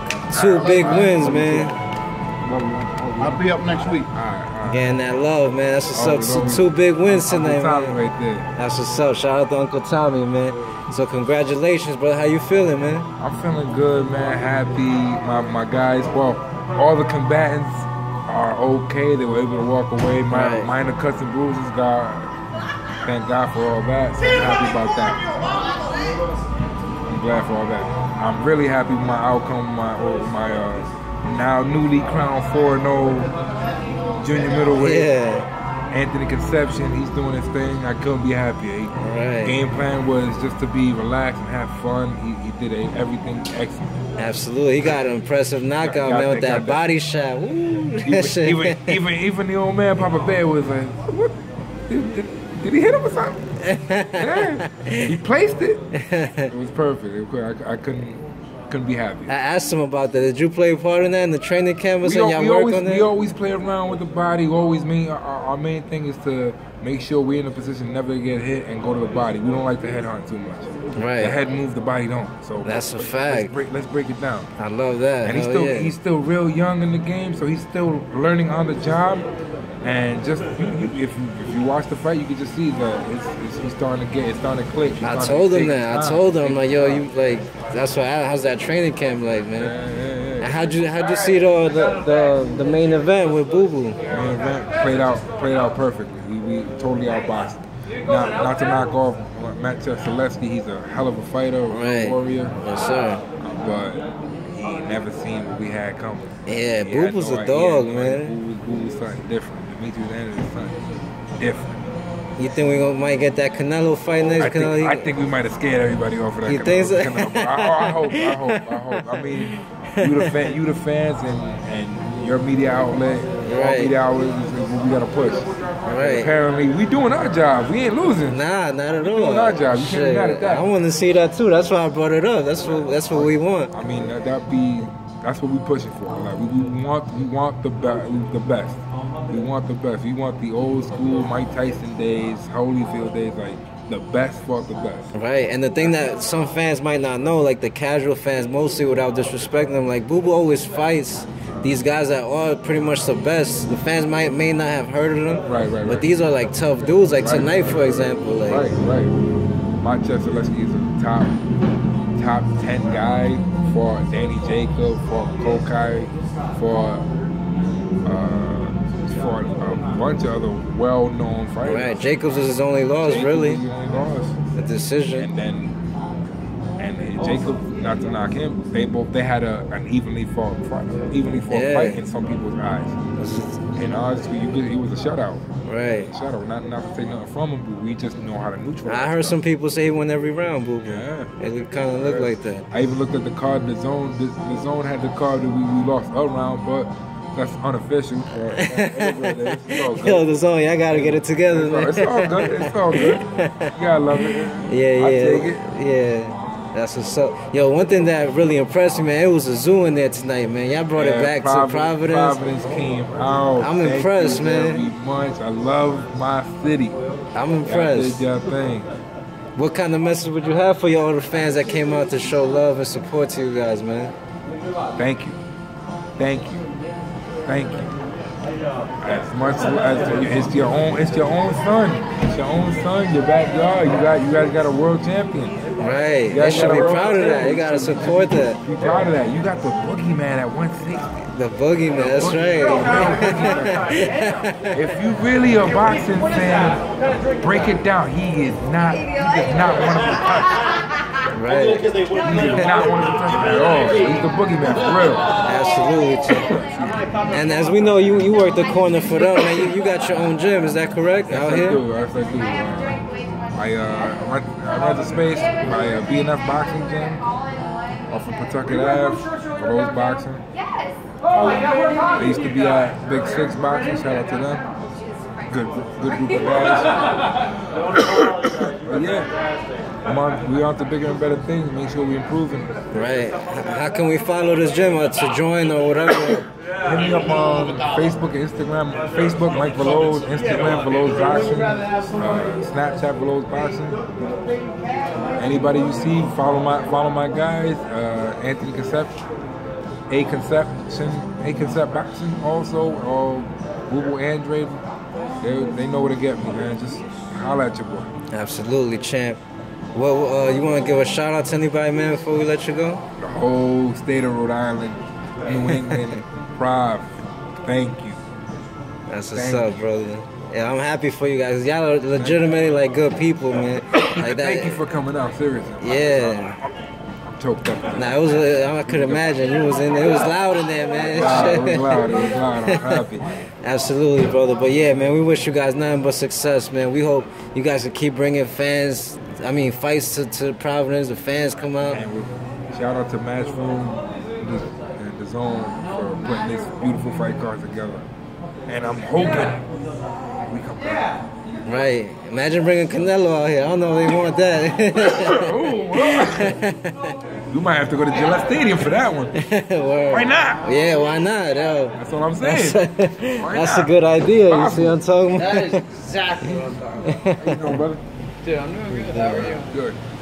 two big wins, man. I'll be up next week. Getting that love, man. That's what's up. Oh, two, two big wins tonight, man. That's what's up. Shout out to Uncle Tommy, man. So congratulations, brother. How you feeling, man? I'm feeling good, man. Happy. My my guys. Well, all the combatants are okay. They were able to walk away. My Right. minor cuts and bruises. God, thank God for all that. So I'm happy about that. I'm glad for all that. I'm really happy with my outcome. My my uh, now newly crowned 4-0 junior middleweight. Yeah. Anthony Concepcion, he's doing his thing. I couldn't be happier. He, Right. Game plan was just to be relaxed and have fun. He, he did a, everything excellent. Absolutely. He got an impressive knockout, Got man, with that- that got that. body shot. Woo, Even, even, even, even the old man, Papa Bear, was like, what? Did, did, did he hit him or something? yeah. He placed it. It was perfect. It was- I, I couldn't couldn't be happy. I asked him about that. Did you play a part in that in the training canvas We, and y'all we work always on that? we always play around with the body. We always mean our, our main thing is to make sure we're in a position never to get hit and go to the body. We don't like the head hunt too much. Right. The head move, the body don't. So That's a fact. Let's break, let's break it down. I love that. and he's still yeah. he's still real young in the game, so he's still learning on the job. And just you, you, if you if you watch the fight, you can just see that it's, it's, he's starting to get it's starting to click. I told to him that. I told him like, yo, you like that's what. How's that training camp like, man? Yeah, yeah, how'd you how'd you see the the, the, the main event with Boo Boo? Main event played out played out perfectly. We, we totally outboxed. Not not to knock off Maciej Sulecki, he's a hell of a fighter, a Right. warrior, Yes, sir. but he never seen what we had coming. Yeah, He Boo Boo's no a dog, man. Boo was, Boo was something different. Demetrius Andrade is something different. You think we gonna, might get that Canelo fight next? I think, Canelo, I think we might have scared everybody off of that. You Canelo- think so? Canelo. I, I hope, I hope, I hope. I mean, you the fan, you the fans, and and your media outlet, our Right. media outlet is, is we gotta push. Right. Apparently, we doing our job. We ain't losing. Nah, not at all. doing our job. You mad at that. I want to see that too. That's why I brought it up. That's what that's what we want. I mean, that that be that's what we pushing for. Like we, we want we want the best, the best. We want the best. We want the old school Mike Tyson days, Holyfield days, like the best for the best. Right, and the thing that some fans might not know, like the casual fans, mostly without disrespecting them, like Boo Boo always fights these guys that are pretty much the best. The fans might may not have heard of them, Right, right, But right. these are like tough dudes. Like Right. tonight, for example, like Right, right. Maciej Sulecki is a top top ten guy for Danny Jacob, for Culcay, for uh, for um, a bunch of other well-known fighters. right, Jacobs is his only loss, Jacob really, the only loss. decision. And then and Jacob, not to knock him, they both they had a, an evenly fought fight, evenly fought Yeah. fight in some people's eyes. And honestly, it was a shutout. Right. Shutout. Not not to take nothing from him, but we just know how to neutralize. I heard some people say he won every round, Boo Boo. Yeah. It kind of looked like that. I even looked at the card. The zone, the, the zone had the card that we, we lost a round, but that's unofficial. But whatever it all. Yo, the zone, y'all gotta get it together, It's all, man. it's all good. It's all good. You gotta love it. Yeah, I yeah, take it. yeah. That's what's up. Yo, one thing that really impressed me, man, it was a zoo in there tonight, man. Y'all brought it Yeah, back to Providence. Providence came out. I'm Thank impressed, you man. Much. I love my city. I'm Y'all impressed. did your thing. What kind of message would you have for your older fans that came out to show love and support to you guys, man? Thank you. Thank you. Thank you. As much as it's your own, it's your own son. It's your own son. Your backyard. You got, you guys got a world champion. Right. You guys should be proud of that. You gotta support that. Be proud of that. You got the boogeyman at 160. The boogeyman, that's right. If you really a boxing fan, break it down. He is not. He does not want to be touched. right. He does not want to be touched at all. He's the boogeyman for real. Absolutely. And as we know, you you work the corner for them, man. You, you got your own gym, is that correct? Out I here? do. Yes, I do. Uh, I uh, rent, I rent a space by uh, BNF Boxing Gym off of Pawtucket Ave, Rose Boxing. Yes. I used to be at Big Six Boxing. Shout out to them. Good, good group of guys. yeah, I'm on, we on to bigger and better things. Make sure we're improving. Right. How can we follow this gym or to join or whatever? hit me up on Facebook, and Instagram, Facebook Mike Veloz, Instagram Veloz Boxing, uh, Snapchat Veloz Boxing. Anybody you see, follow my follow my guys. Uh, Anthony Concepcion, A Concepcion, A Concept Boxing also, or Google Android. They, they know where to get me, man. Just holla at your boy. Absolutely, champ. Well, uh, you want to give a shout out to anybody, man, before we let you go? The whole state of Rhode Island, New England, Prov. Thank you. That's what's Thank up, brother. Yeah, I'm happy for you guys. Y'all are legitimately like good people, man. Like that. Thank you for coming out, seriously. Yeah. I'm choked up. Nah, it was. Uh, I could imagine you was in there. It was loud in there, man. Loud, it was loud, it was loud. I'm happy. Absolutely, brother. But yeah, man, we wish you guys nothing but success, man. We hope you guys can keep bringing fans. I mean, fights to, to Providence. The fans come out. And shout out to Matchroom and DAZN for putting this beautiful fight card together. And I'm hoping we come back. Right. Imagine bringing Canelo out here. I don't know if they want that. You might have to go to Gillette Stadium for that one. Why not? Yeah, why not? Yo. That's what I'm That's, saying. that's a good idea. You see what I'm talking That about? is exactly what I'm talking about. How you doing, brother? Dude, I'm doing good. How are you? Good.